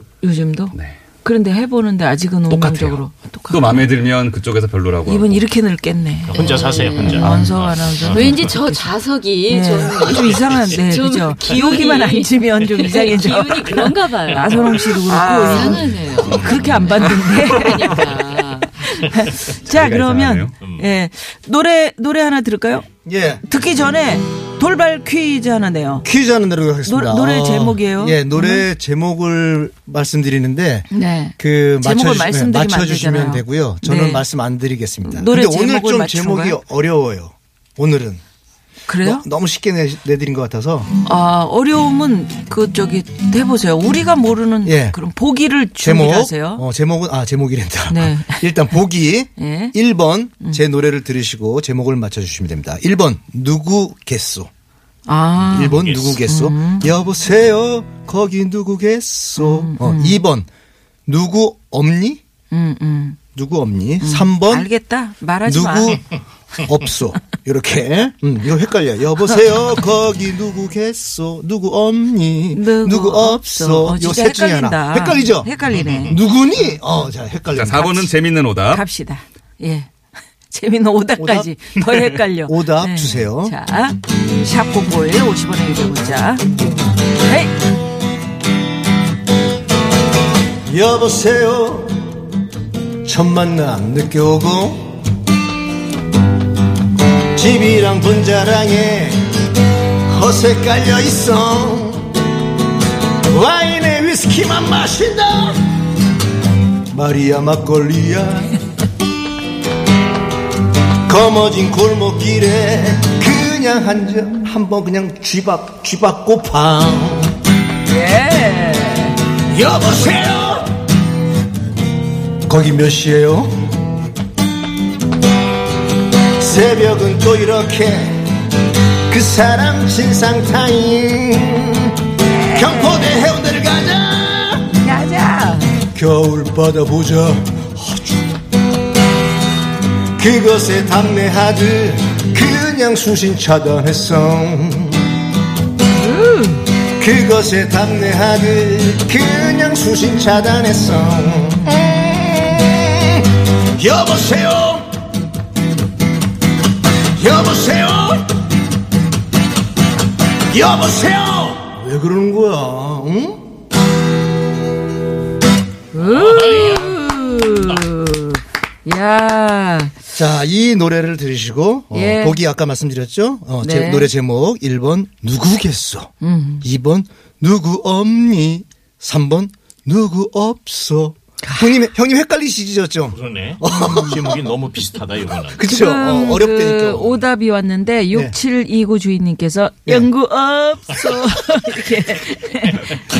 요즘도 네. 그런데 해보는데 아직은 운명적으로 똑같아요. 또 마음에 들면 그쪽에서 별로라고. 이분 하고. 이렇게 늙겠네. 혼자 사세요, 그렇죠. 혼자. 원서 아나운서. 왠지 저 자석이 네. 좀 아주 이상한데 좀 그죠? 기운이- 여기만 앉으면 좀 이상해져. 아, 기운이 아, 그런가 봐요. 나선홍 씨도 그렇고 이분 이상하네요. 그렇게 안 봤는데. 그러니까. 자 자기가 그러면 아, 이상하네요. 음. 예 노래 노래 하나 들을까요? 예. 듣기 전에 돌발 퀴즈 하나 내요. 퀴즈 하는 대로 하겠습니다. 노- 노래 어, 제목이에요? 음. 예, 노래 제목을 말씀드리는데 네. 그 제목을 맞춰주, 말씀드리면 안 맞춰주시면 되잖아요. 되고요. 저는 네. 말씀 안 드리겠습니다. 노래 근데 오늘 제목을 좀 맞추는 제목이 거예요? 어려워요. 오늘은 그래요? 너, 무 쉽게 내, 내드린 것 같아서 아 어려움은 그 저기 해보세요. 우리가 모르는 예. 그런 보기를 제목 준비하세요. 어, 제목은 아 제목이란다. 네. 일단 보기 예. 1번 제 노래를 들으시고 제목을 맞춰주시면 됩니다. 1번 누구겠소? 아 1번 누구겠소? 음. 여보세요 거기 누구겠소? 어, 2번 누구 없니? 음, 음. 누구 없니? 3번 알겠다. 말하지 어? 누구 마. 없소. 이렇게. 음, 이거 헷갈려. 여보세요. 거기 누구겠소? 누구 없니? 누구, 없소? 어, 요 진짜 셋 중에 헷갈린다. 하나. 헷갈리죠? 헷갈리네. 음. 누구니? 어, 자, 헷갈려. 자, 4번은 재밌는 오답. 갑시다. 예. 재밌는 오답까지 더 헷갈려. 네. 오답 주세요. 자, 샵 공고에 50원의 유료 문자. 헤이! 여보세요. 첫 만남 늦게 오고 집이랑 분자랑에 허세 깔려 있어 와인에 위스키만 마신다 마리아 막걸리야 검어진 골목길에 그냥 한점 한번 그냥 쥐밥 쥐밥 고팡 예. 여보세요 거기 몇 시에요? 새벽은 또 이렇게 그 사람 진상 타임 경포대 해운대를 가자 가자. 겨울 바다 보자 허주. 그것에 답례하듯 그냥 수신 차단했어 그것에 답례하듯 그냥 수신 차단했어 음, 여보세요 여보세요 여보세요 왜 그러는 거야 응? 야. 자, 이 노래를 들으시고 어, 예. 보기 아까 말씀드렸죠? 어, 제- 네. 음. 노래 제목 1번 누구겠어. 2번 누구 없니? 3번 누구 없어. 아. 형님 형님 헷갈리시죠 좀. 그러네. 제목이 너무 비슷하다 이거는. 그렇죠. 지금 어, 어렵다니까. 그 오답이 왔는데 6729 주인님께서 네. 연구 없어. 이렇게.